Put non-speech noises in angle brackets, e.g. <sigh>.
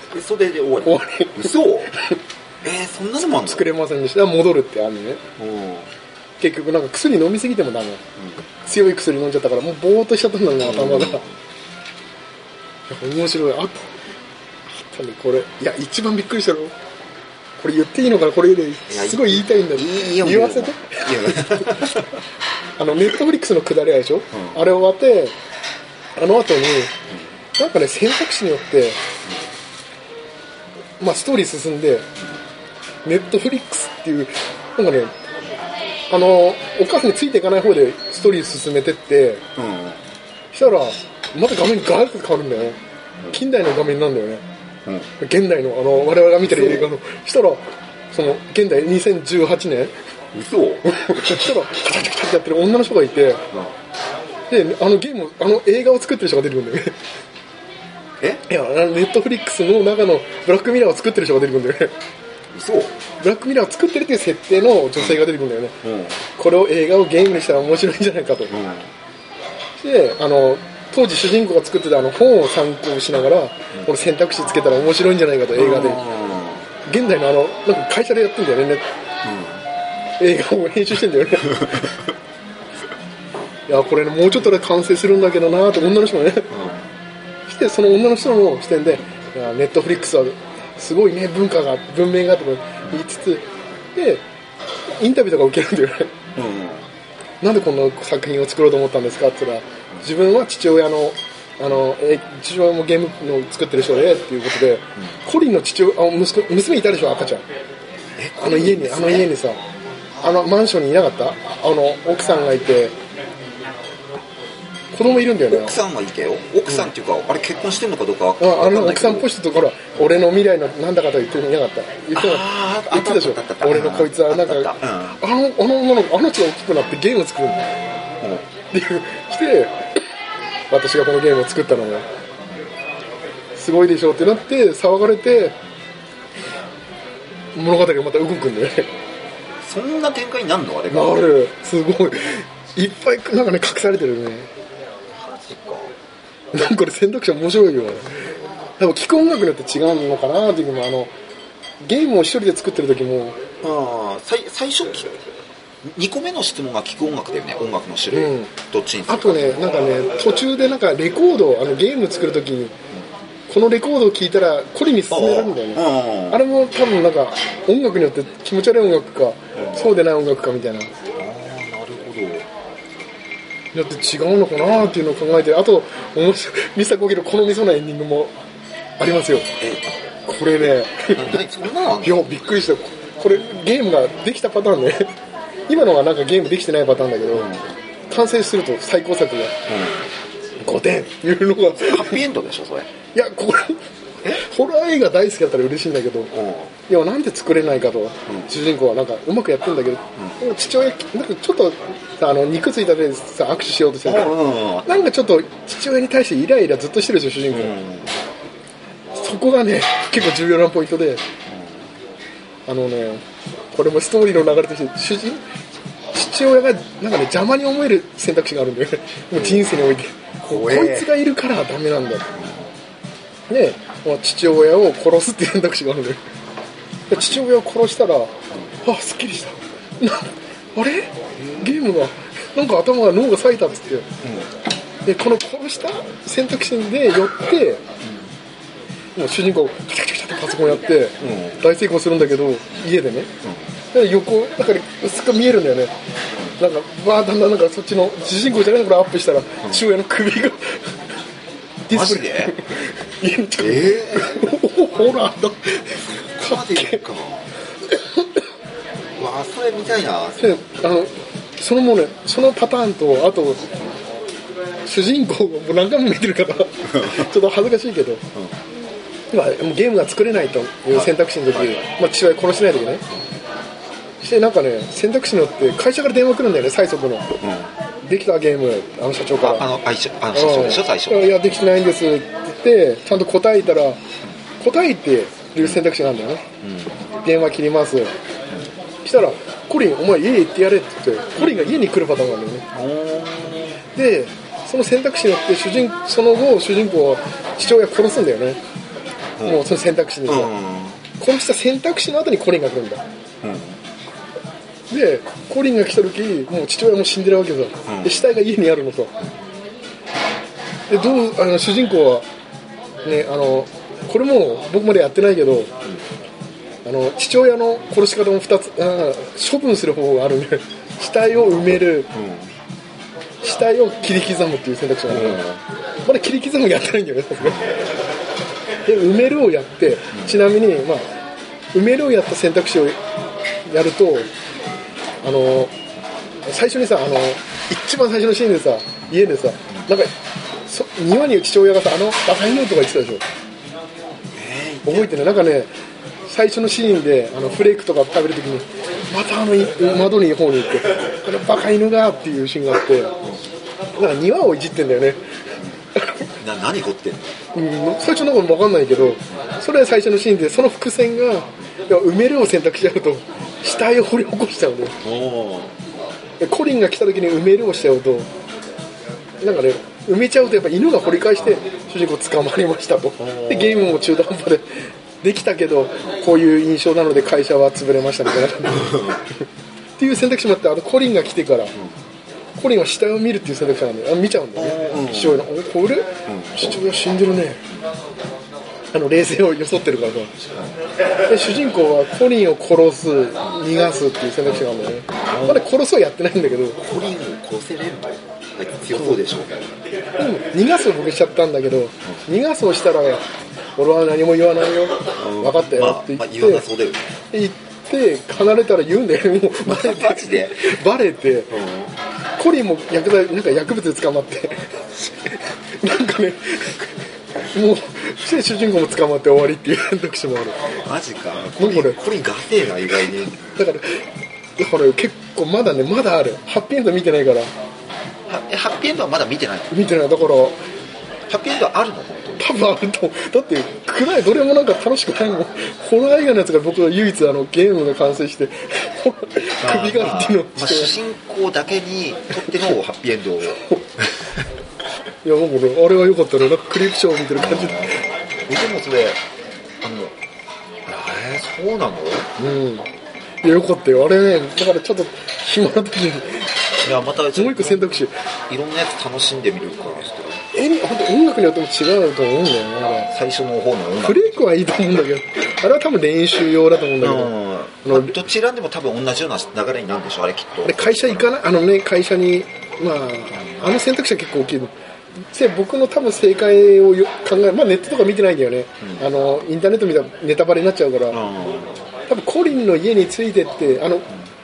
えそれで終わり終わり <laughs> 嘘えー、そんなのもあんの作れませんでした戻るってあるねうんうん結局なんか薬飲みすぎてもダメ強い薬飲んじゃったからもうぼーっとしちゃったんだね頭が、うんいや面白いあったあったねこれいや一番びっくりしたのこれ言っていいのかなこれでやすごい言いたいんだけどいいよ言わせていやあのネットフリックスの下りあるでしょ、あれ終わってあの後になんかね選択肢によってまあストーリー進んでネットフリックスっていうなんかねあのお母さんについていかない方でストーリー進めてってしたらまた画面ガラッと変わるんだよね近代の画面なんだよねうんうん現代のあの我々が見てる映画のしたらその現代2018年 <laughs> 嘘うんしたらカチャカチャカチャってやってる女の人がいてであのゲームあの映画を作ってる人が出てくるんだよね <laughs> えいやネットフリックスの中のブラックミラーを作ってる人が出てくるんだよね <laughs> 嘘ブラックミラーを作ってるっていう設定の女性が出てくるんだよねうんうんこれを映画をゲームにしたら面白いんじゃないかとであの当時主人公が作ってたあの本を参考にしながら、この選択肢つけたら面白いんじゃないかと映画で、現代のあのなんか会社でやってんだよね、映画を編集してんだよねいやこれねもうちょっとで完成するんだけどなーって女の人がねしてその女の人の視点でいやネットフリックスはすごいね文化が文明がとか言いつつでインタビューとか受けるんだよね <laughs> うんうんなんでこんな作品を作ろうと思ったんですかって言ったら自分は父親のあのえ父親もゲームの作ってる人でっていうことで、コリンの父親あ息子娘いたでしょ赤ちゃんあの家にあの家にさあのマンションにいなかったあの奥さんがいて子供いるんだよね奥さんはいたよ奥さんっていうか、あれ結婚してんのかどうかわかんあなあのい奥けどさんっぽい人とほら俺の未来のなんだかと言っていなかった言ってなかあったー言ってたでしあったあったあっょた俺のこいつはなんかあったあったああのあの女の子あの人が大きくなってゲーム作るんだっていうして私がこのゲームを作ったのもすごいでしょってなって騒がれて物語がまた動くんだよねそんな展開になるのあれがなるすごいいっぱいなんかね隠されてるねマジかなんかこれ選択肢面白いよ多分聞く音楽によって違うのかなっていうのもあのゲームを一人で作ってる時もああ最最初聞2個目の質問が聞く音楽だよね音楽の種類、うんどっちにするあとねなんかね途中でなんかレコードあのゲーム作る時にこのレコードを聴いたらこれに進められるんだよねうんあれも多分なんか音楽によって気持ち悪い音楽かそうでない音楽かみたいなにあーなるほどよって違うのかなっていうのを考えてあと面白いミサコギの好みそうなエンディングもありますよえこれね何そんなのあんいやびっくりしたここれゲームができたパターンね今のはなんかゲームできてないパターンだけど完成すると最高作が5点っていうのがハッピーエンドでしょそれいやこれホラー映画大好きだったら嬉しいんだけどうんいやなんで作れないかと、主人公はなんかうまくやってんだけど、父親なんかちょっとさあの肉ついた手でさ握手しようとしてるから、うんなんかちょっと父親に対してイライラずっとしてるでしょ主人公、そこがね結構重要なポイントで、あのねこれもストーリーの流れとして主人父親がなんかね邪魔に思える選択肢があるんだよねもう人生において、こ怖いえつがいるからダメなんだねまあ父親を殺すっていう選択肢があるんだよで父親を殺したらあすっきりしたなあれゲームがなんか頭が脳が冴えたっつって、でこの殺した選択肢で寄って、もう主人公カチャカチャカチャってパソコンやって、大成功するんだけど家でね、で横なんかね薄く見えるんだよねなんかわあだんだんなんかそっちの主人公じゃないところアップしたら父親の首がディスプ <laughs> レマジでイ家の近くにええ <laughs> おほらだー、マジかわあそれみたいなであのそのもうねそのパターンとあと主人公がもう何回も見てるか <laughs> らちょっと恥ずかしいけど、今もうゲームが作れないという選択肢の時、はいまあ、父親殺してない時ねそしてなんかね選択肢によって会社から電話来るんだよね最速の、できたゲームあの社長かあらあのあいしあのそうでしょ最初うんいやできてないんですって言ってちゃんと答えたら答えていう選択肢があるんだよね、電話切ります、したらコリンお前家行ってやれって言ってコリンが家に来るパターンがあるんだよねでその選択肢によって主人その後主人公は父親殺すんだよね、もうその選択肢に、うん殺した選択肢の後にコリンが来るんだ、でコリンが来た時もう父親も死んでるわけさ、で死体が家にあるのさでどうあの主人公はねあのこれも僕までやってないけど、あの父親の殺し方も2つあー処分する方法があるね死体を埋める、死体を切り刻むっていう選択肢がある、まだ切り刻むやってないんだよねさすがにで埋めるをやってちなみに、まあ、埋めるをやった選択肢をやるとあの最初にさあの一番最初のシーンでさ家でさなんかそ庭に父親がさあのダサいのとか言ってたでしょ覚えてないなんかね最初のシーンであのフレークとか食べるときにまたあのい窓に方に行ってあのバカ犬がっていうシーンがあってなんか庭をいじってんだよねな何掘ってんのうん、最初のこと分かんないけどそれは最初のシーンでその伏線がいや埋めるを選択しちゃうと死体を掘り起こしちゃうのよおでコリンが来た時に埋めるをしちゃうとなんかね埋めちゃうとやっぱ犬が掘り返して主人公捕まりましたとでゲームも中途半端で <laughs> できたけどこういう印象なので会社は潰れましたみたいな <laughs> っていう選択肢もあってあのコリンが来てから、コリンは死体を見るっていう選択肢なんであ見ちゃうんだよね父親の「おこれ父親死んでるね」あの冷静を装ってるからさで主人公はコリンを殺す逃がすっていう選択肢があるんだよねまだ殺すはやってないんだけどコリンを殺せれるのあいつ強そうでしょでも逃がすを僕しちゃったんだけど逃がすをしたら俺は何も言わないよ分かったよってまあま言っあ、言わなてそうだよね言って離れたら言うんだよねもうバレて <laughs> マジでバレてコリンも薬剤なんか薬物で捕まってなんかねもうそして主人公も捕まって終わりっていう選択肢もあるマジかコこリンれコリンガセーな意外にだからだから結構まだねまだあるハッピーエンド見てないからはえハッピーエンドはまだ見てないの見てないだからハッピーエンドはあるの本当に多分あると思うだって暗いどれもなんか楽しくないもんホラー映画のやつが僕は唯一あのゲームが完成 <laughs> して首があるっていうのをまあ、主人公だけにとってのハッピーエンドをいや僕ねあれは良かったねなんかクリプションみたいな感じででもそれあのえー、そうなのうんいや良かったよあれねだからちょっと暇な時にいやまたもうもう一個選択肢いろんなやつ楽しんでみるからですけどえ本当音楽によっても違うと思うんだよねあれ最初の方の音フ楽レークはいいと思うんだけどあれは多分練習用だと思うんだけど、うんまあどちらでも多分同じような流れになるんでしょあれきっとで会社行かないあのね会社にまああの選択肢は結構大きいのせ僕の多分正解をよ考えまあネットとか見てないんだよね、あのインターネット見たらネタバレになっちゃうから、うん多分コリンの家についてってあの